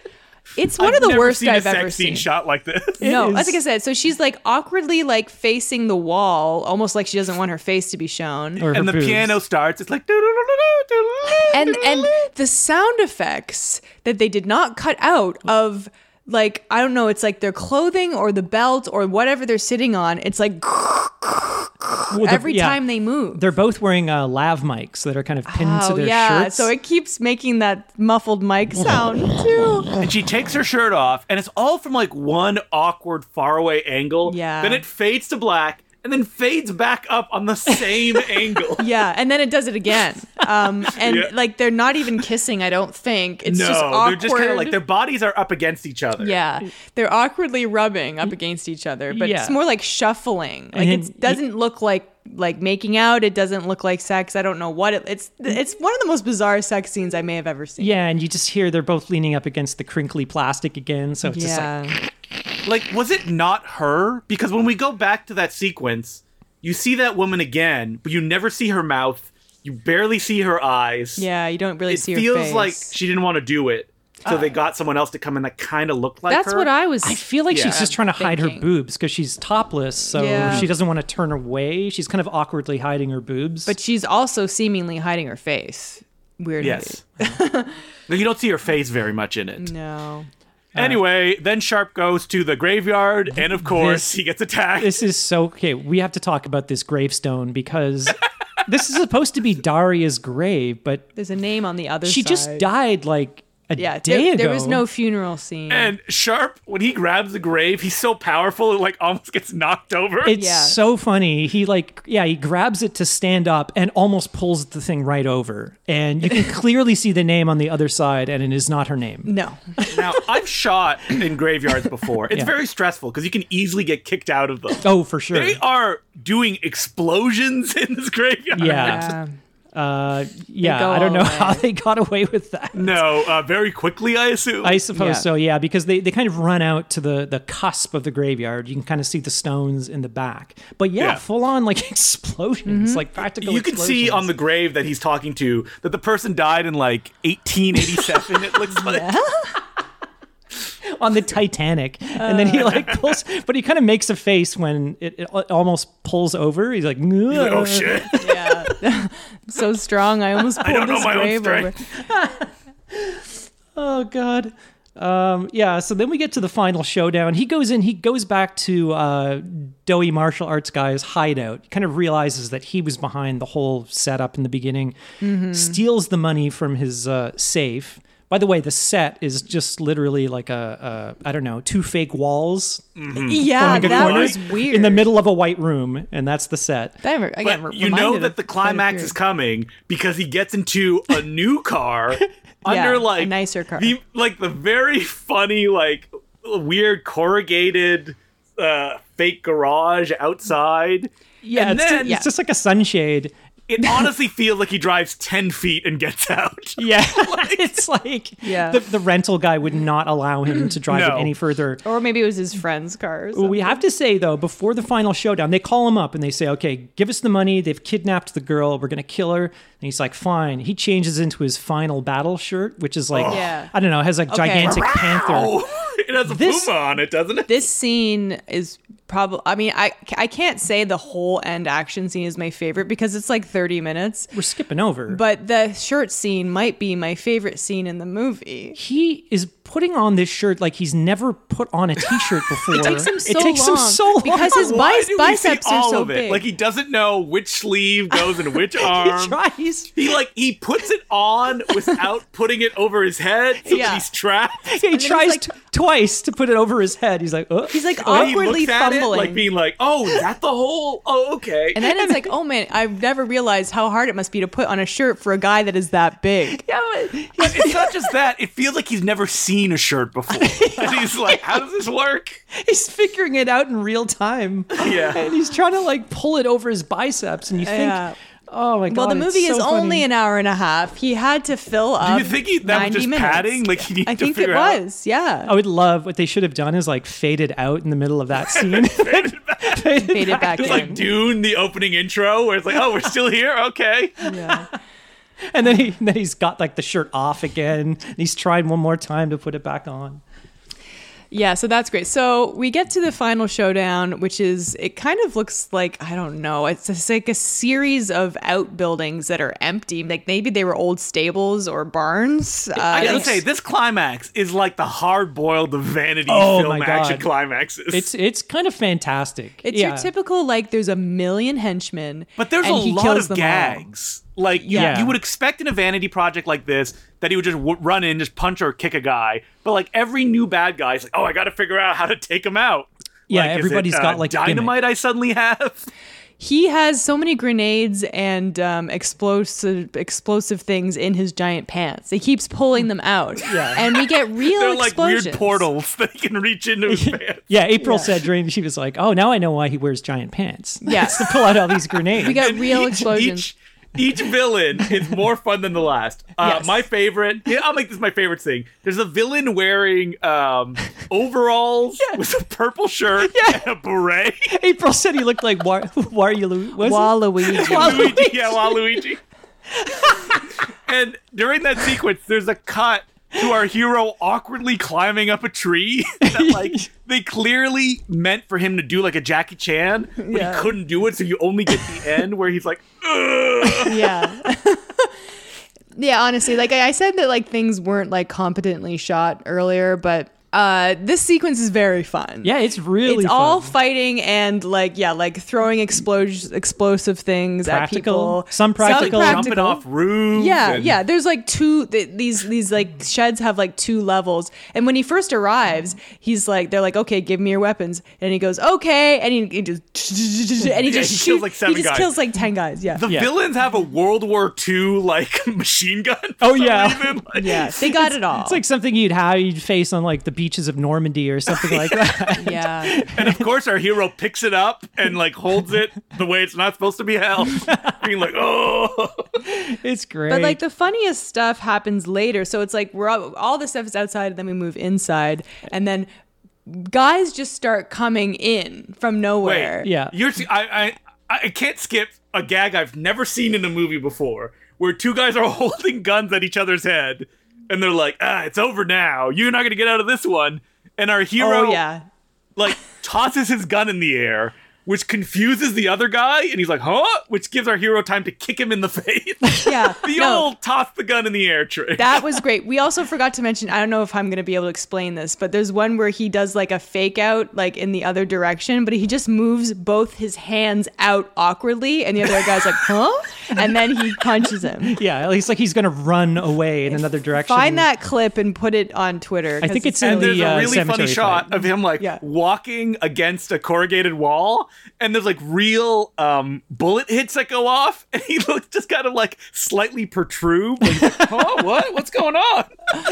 It's one of the never worst seen I've a sex ever scene seen. shot like this. no, is- that's like I said. So she's like awkwardly like facing the wall, almost like she doesn't want her face to be shown. Or her and the boobs. piano starts. It's like "Doo-doo-doo-doo-doo, and doo-doo-doo-doo." and the sound effects that they did not cut out of like I don't know, it's like their clothing or the belt or whatever they're sitting on. It's like Well, the- every yeah. time they move. They're both wearing uh, lav mics that are kind of pinned to their Oh, yeah. shirts. So it keeps making that muffled mic sound too. and she takes her shirt off, and it's all from like one awkward, faraway angle. Yeah. Then it fades to black, and then fades back up on the same angle. Yeah, and then it does it again. Um, and Yeah. like they're not even kissing. I don't think it's no, just awkward. they're just kind of like their bodies are up against each other. yeah, they're awkwardly rubbing up against each other, but Yeah. it's more like shuffling. Like then it doesn't look like like making out. It doesn't look like sex. I don't know what it, it's. It's one of the most bizarre sex scenes I may have ever seen. yeah, and you just hear they're both leaning up against the crinkly plastic again. So it's just like Yeah. like was it not her because when we go back to that sequence you see that woman again but you never see her mouth you barely see her eyes Yeah, you don't really it see her feels face. Ah. like she didn't want to do it so they got someone else to come in that kind of looked like That's her. what I was. I feel like Yeah. she's just trying to hide her Thinking. boobs because she's topless, so Yeah. she doesn't want to turn away. She's kind of awkwardly hiding her boobs. but she's also seemingly hiding her face. Weirdly. yes No, you don't see her face very much in it Mm, No. anyway then sharp goes to the graveyard and of course This- he gets attacked this is so okay. We have to talk about this gravestone because this is supposed to be Daria's grave, but There's a name on the other she side. just died like a Yeah, day there, ago. there was no funeral scene. and Sharp, when he grabs the grave, he's so powerful it like almost gets knocked over. It's Yeah. so funny. He like yeah, he grabs it to stand up and almost pulls the thing right over. And you can clearly see the name on the other side and it is not her name. no. Now, I've shot in graveyards before. It's Yeah. very stressful because you can easily get kicked out of them. Oh, for sure. They are doing explosions in this graveyard. yeah. Yeah. Uh, yeah, go I don't know all how away. they got away with that. No, uh, very quickly, I assume. I suppose Yeah. so, yeah, because they, they kind of run out to the, the cusp of the graveyard. You can kind of see the stones in the back. But yeah, Yeah. Mm-hmm. full on like explosions, like practical you can see on the explosions. grave that he's talking to that the person died in like 1887. it looks like on the Titanic. And then Uh. he like pulls, but he kind of makes a face when it, it al- almost pulls over. He's like, Like, oh "Ugh." shit. Yeah. so strong. I almost pulled don't know this my own grave over. strength. Oh god. Um, yeah, so then we get to the final showdown. He goes in, he goes back to uh, Doughy martial arts guy's hideout, kind of realizes that he was behind the whole setup in the beginning, Mm-hmm. steals the money from his uh, safe. By the way, the set is just literally like a, a I don't know, two fake walls Hmm. Yeah, Like a Ah, that corner was weird. in the middle of a white room, and that's the set. That, re- again, But re- you know reminded that of the quite a climax few. is coming because he gets into a new car Yeah, under a like nicer car. the like the very funny like weird corrugated uh, fake garage outside. Yeah, And it's, ju- then- it's just like a sunshade. It honestly feels like he drives ten feet and gets out. Yeah, it's like Yeah. the, the rental guy would not allow him to drive No. it any further. Or maybe it was his friend's cars. Well, we have to say though, before the final showdown, they call him up and they say, "Okay, give us the money. They've kidnapped the girl. We're gonna kill her." And he's like, "Fine." He changes into his final battle shirt, which is like, Yeah. I don't know, has a gigantic panther. Oh, it has a This- puma on it, doesn't it? this scene is probably i mean i i can't say the whole end action scene is my favorite because it's like 30 minutes We're skipping over, but the shirt scene might be my favorite scene in the movie he is putting on this shirt like he's never put on a t-shirt before. it takes him so takes him long so long. because his Why bice- do we see biceps are all so of it? big Like he doesn't know which sleeve goes in which arm. he tries. He like he puts it on without putting it over his head, so that Yeah. he's trapped. He he's tries like- t- twice to put it over his head. He's like, oh. he's like And he awkwardly looks at it, fumbling like being like, "Oh, is that the whole? Oh, okay." and then it's like, oh man, I've never realized how hard it must be to put on a shirt for a guy that is that big. Yeah, but- But it's not just that; it feels like he's never seen a shirt before, and he's like, "How does this work?" he's figuring it out in real time. Yeah. And he's trying to like pull it over his biceps and you think, Yeah. oh my god. Well, the it's movie so is funny. only an hour and a half. He had to fill up. Do you think he, that was 90 just minutes. padding? Like he needed I to think it figure out. was. Yeah. I would love what they should have done is like faded out in the middle of that scene. faded back. Faded back It's like in. Dune, the opening intro, where it's like, "Oh, we're still here, okay." Yeah. And then he then he's got like the shirt off again. And he's trying one more time to put it back on. Yeah, so that's great. So we get to the final showdown, which is it kind of looks like I don't know. It's just like a series of outbuildings that are empty. Like maybe they were old stables or barns. Uh, I gotta like- say, this climax is like the hard-boiled of vanity Oh film my action God. climaxes. It's it's kind of fantastic. it's Yeah. your typical like there's a million henchmen, But there's and a he lot kills of them all. gags. Like you, Yeah. you would expect in a vanity project like this that he would just w- run in, just punch or kick a guy. But like every new bad guy is like, oh, I got to figure out how to take him out. Yeah, like, is it, uh, everybody's got, like, a gimmick. dynamite. I suddenly have. He has so many grenades and um, explosive explosive things in his giant pants. He keeps pulling them out, yeah. and we get real They're like explosions. weird portals that he can reach into his pants. yeah, April said during she was like, "Oh, now I know why he wears giant pants." Yeah. It's to pull out all these grenades. We got And real each- explosions. Each, Each villain is more fun than the last. Uh, Yes. My favorite. Yeah, I'll make this my favorite thing. There's a villain wearing um, overalls with a purple shirt and a beret. April said he looked like War- Wario. Was it? Waluigi. Luigi, yeah, Waluigi. and during that sequence, there's a cut to our hero awkwardly climbing up a tree that, like, they clearly meant for him to do like a Jackie Chan, but Yeah. he couldn't do it, so you only get the end where he's like, yeah. Yeah, honestly, like I I said that like things weren't like competently shot earlier, but uh this sequence is very fun. Yeah, it's really it's all fun. fighting and like yeah, like throwing explos- explosive things Practical. at people. Some practical, practical. jumping off roofs. Yeah, and- yeah. There's like two th- these these like sheds have like two levels. And when he first arrives, he's like they're like, "Okay, give me your weapons." And he goes, "Okay." And he, he just and he just Yeah, he kills, shoots- like, seven he just guys. kills like 10 guys. Yeah. The Yeah. villains have a World War II like machine gun. for Oh, some yeah. reason. Like, yeah, they got it all. It's like something you'd how you'd face on like the beaches of Normandy or something like that. yeah. And of course, our hero picks it up and like holds it the way it's not supposed to be held, being like, "Oh, It's great. But like the funniest stuff happens later. So it's like we're all, all the stuff is outside, and then we move inside, and then guys just start coming in from nowhere. yeah. You're see- I I I can't skip a gag I've never seen in a movie before, where two guys are holding guns at each other's head, and they're like, "Ah, it's over now. You're not gonna get out of this one." And our hero, Oh yeah. like tosses his gun in the air. Which confuses the other guy, and he's like, huh? Which gives our hero time to kick him in the face. Yeah. the No. old toss the gun in the air trick. That was great. We also forgot to mention, I don't know if I'm going to be able to explain this, but there's one where he does like a fake out, like in the other direction, but he just moves both his hands out awkwardly, and the other guy's like, huh? And then he punches him. yeah, at least like he's gonna run away in another direction. Find that clip and put it on Twitter. I think 'cause it's in and there's the uh, a really funny cemetery shot fight. of him like Yeah. walking against a corrugated wall and there's like real um bullet hits that go off and he looks just kind of like slightly protrude like, oh what what's going on